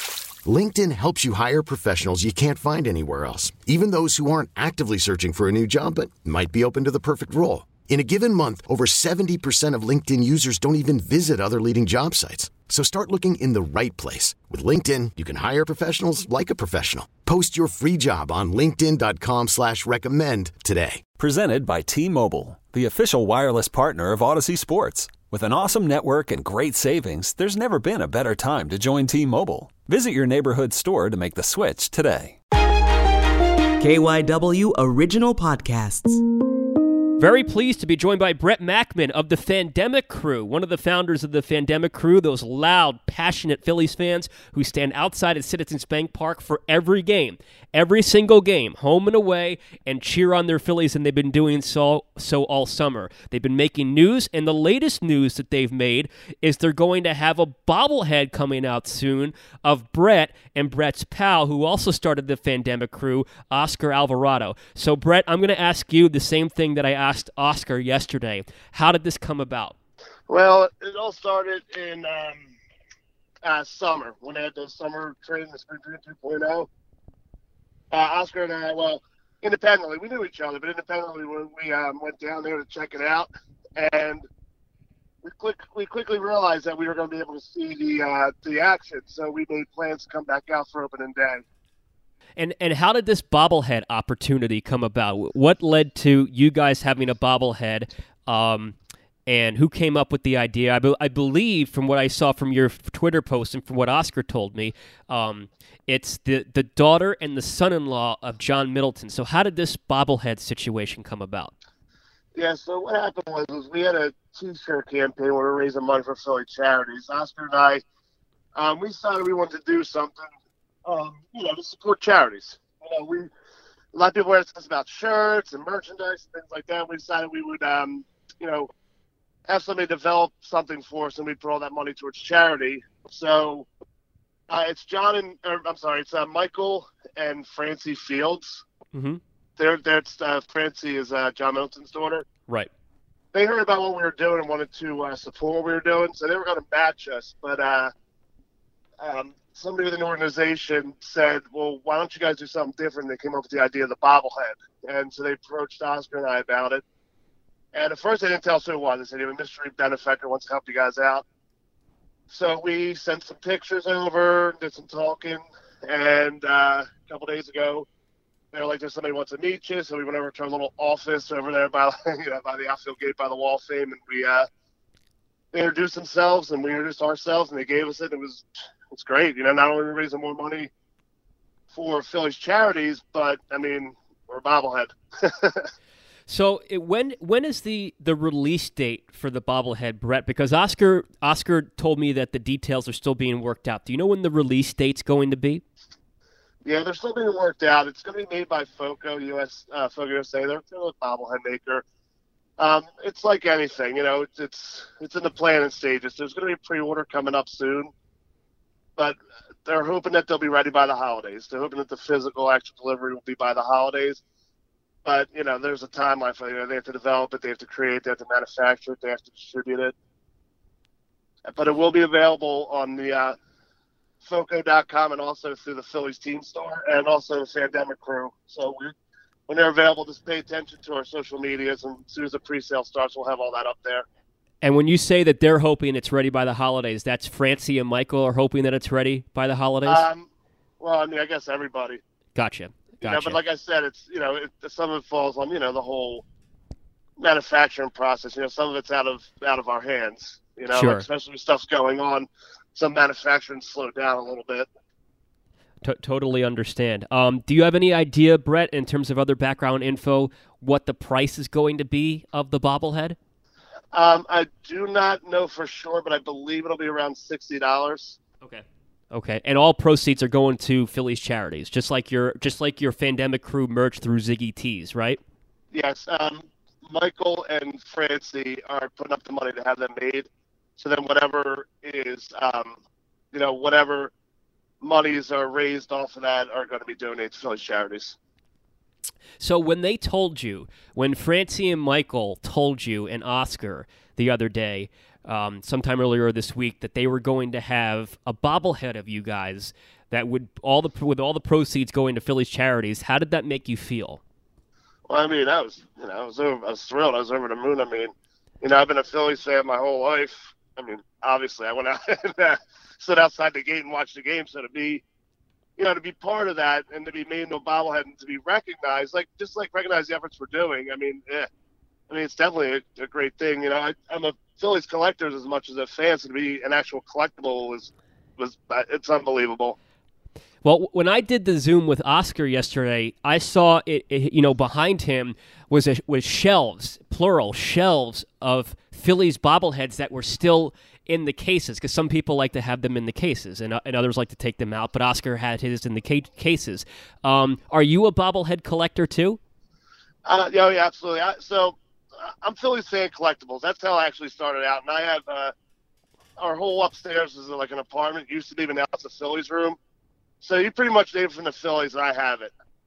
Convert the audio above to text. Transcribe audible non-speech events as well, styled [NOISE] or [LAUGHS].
LinkedIn helps you hire professionals you can't find anywhere else, even those who aren't actively searching for a new job but might be open to the perfect role. In a given month, over 70% of LinkedIn users don't even visit other leading job sites. So start looking in the right place. With LinkedIn, you can hire professionals like a professional. Post your free job on linkedin.com slash recommend today. Presented by T-Mobile, the official wireless partner of Audacy Sports. With an awesome network and great savings, there's never been a better time to join T-Mobile. Visit your neighborhood store to make the switch today. KYW Original Podcasts. Very pleased to be joined by Brett Mackman of the Fandemic Crew, one of the founders of the Fandemic Crew, those loud, passionate Phillies fans who stand outside at Citizens Bank Park for every game, every single game, home and away, and cheer on their Phillies, and they've been doing so so all summer. They've been making news, and the latest news that they've made is they're going to have a bobblehead coming out soon of Brett and Brett's pal, who also started the Fandemic Crew, Oscar Alvarado. So, Brett, I'm going to ask you the same thing that I asked Oscar yesterday. How did this come about? Well, it all started in um, uh, summer when I had the summer training, the spring training 2.0. Uh, Oscar and I, well, independently, we knew each other, but independently, when we um, went down there to check it out, and we quick we quickly realized that we were going to be able to see the uh, the action, so we made plans to come back out for opening day. And and how did this bobblehead opportunity come about? What led to you guys having a bobblehead? Um, and who came up with the idea? I, be, I, believe, from what I saw from your Twitter post and from what Oscar told me, um, it's the the daughter and the son-in-law of John Middleton. So how did this bobblehead situation come about? Yeah, so what happened was, was we had a T-shirt campaign where we were raising money for Philly charities. Oscar and I, um, we decided we wanted to do something um, you know, to support charities. You know, we a lot of people ask us about shirts and merchandise and things like that. We decided we would, um, you know, have somebody develop something for us, and we put all that money towards charity. So uh, it's John and or, I'm sorry, it's uh, Michael and Francie Fields. Mm-hmm. They're, that's uh, Francie is uh, John Middleton's daughter. Right. They heard about what we were doing and wanted to uh, support what we were doing, so they were going to match us. But uh, um, somebody within the organization said, "Well, why don't you guys do something different?" They came up with the idea of the bobblehead, and so they approached Oscar and I about it. And at first, they didn't tell us who it was. They said, "You're a mystery benefactor wants to help you guys out." So we sent some pictures over, did some talking, and uh, a couple days ago, they were like, "There's somebody wants to meet you." So we went over to our little office over there by [LAUGHS] you know by the outfield gate by the Wall of Fame, and we uh, they introduced themselves and we introduced ourselves, and they gave us it. It was it's great. You know, not only raising more money for Philly's charities, but I mean, we're a bobblehead. [LAUGHS] so it, when when is the the release date for the bobblehead, Brett? Because Oscar Oscar told me that the details are still being worked out. Do you know when the release date's going to be? Yeah, they're still being worked out. It's going to be made by Foco US uh, Foco USA. They're, a bobblehead maker. Um, it's like anything, you know. It's it's it's in the planning stages. There's going to be a pre-order coming up soon but they're hoping that they'll be ready by the holidays. They're hoping that the physical actual delivery will be by the holidays. But you know, there's a timeline for you know they have to develop it, they have to create, they have to manufacture it, they have to distribute it. But it will be available on the uh, Foco.com and also through the Phillies team store and also the Fandemic Crew. So we, when they're available, just pay attention to our social medias, and as soon as the pre-sale starts, we'll have all that up there. And when you say that they're hoping it's ready by the holidays, that's Francie and Michael are hoping that it's ready by the holidays. Um, well, I mean, I guess everybody. Gotcha. Gotcha. You know, but like I said, it's you know, it, some of it falls on you know the whole manufacturing process. You know, some of it's out of out of our hands. You know, sure. especially with stuff's going on, some manufacturing slowed down a little bit. T- totally understand. Um, do you have any idea, Brett, in terms of other background info, what the price is going to be of the bobblehead? Um, I do not know for sure, but I believe it'll be around sixty dollars. Okay. Okay, and all proceeds are going to Phillies charities, just like your just like your Fandemic crew merch through Ziggy Tees, right? Yes. Um, Michael and Francie are putting up the money to have them made. So then, whatever is, um, you know, whatever monies are raised off of that are going to be donated to Phillies charities. So when they told you, when Francie and Michael told you and Oscar the other day, um, sometime earlier this week, that they were going to have a bobblehead of you guys that would all the with all the proceeds going to Phillies charities, how did that make you feel? Well, I mean, I was, you know, I was, over, I was thrilled. I was over the moon. I mean, you know, I've been a Phillies fan my whole life. I mean, obviously, I went out [LAUGHS] and uh, stood outside the gate and watched the game. So to be, you know, to be part of that and to be made into a bobblehead and to be recognized, like just like recognize the efforts we're doing. I mean, eh, I mean, it's definitely a, a great thing. You know, I, I'm a Phillies collector as much as a fan. So to be an actual collectible was was uh, it's unbelievable. Well, when I did the Zoom with Oscar yesterday, I saw it. it you know, behind him was a, was shelves, plural shelves of Phillies bobbleheads that were still in the cases because some people like to have them in the cases and, uh, and others like to take them out. But Oscar had his in the ca- cases. Um, are you a bobblehead collector too? Uh, yeah, yeah, absolutely. I, so uh, I'm Phillies fan collectibles. That's how I actually started out, and I have uh, our whole upstairs is like an apartment. It used to be, but now it's a Phillies room. So you pretty much name from the Phillies, and I have it.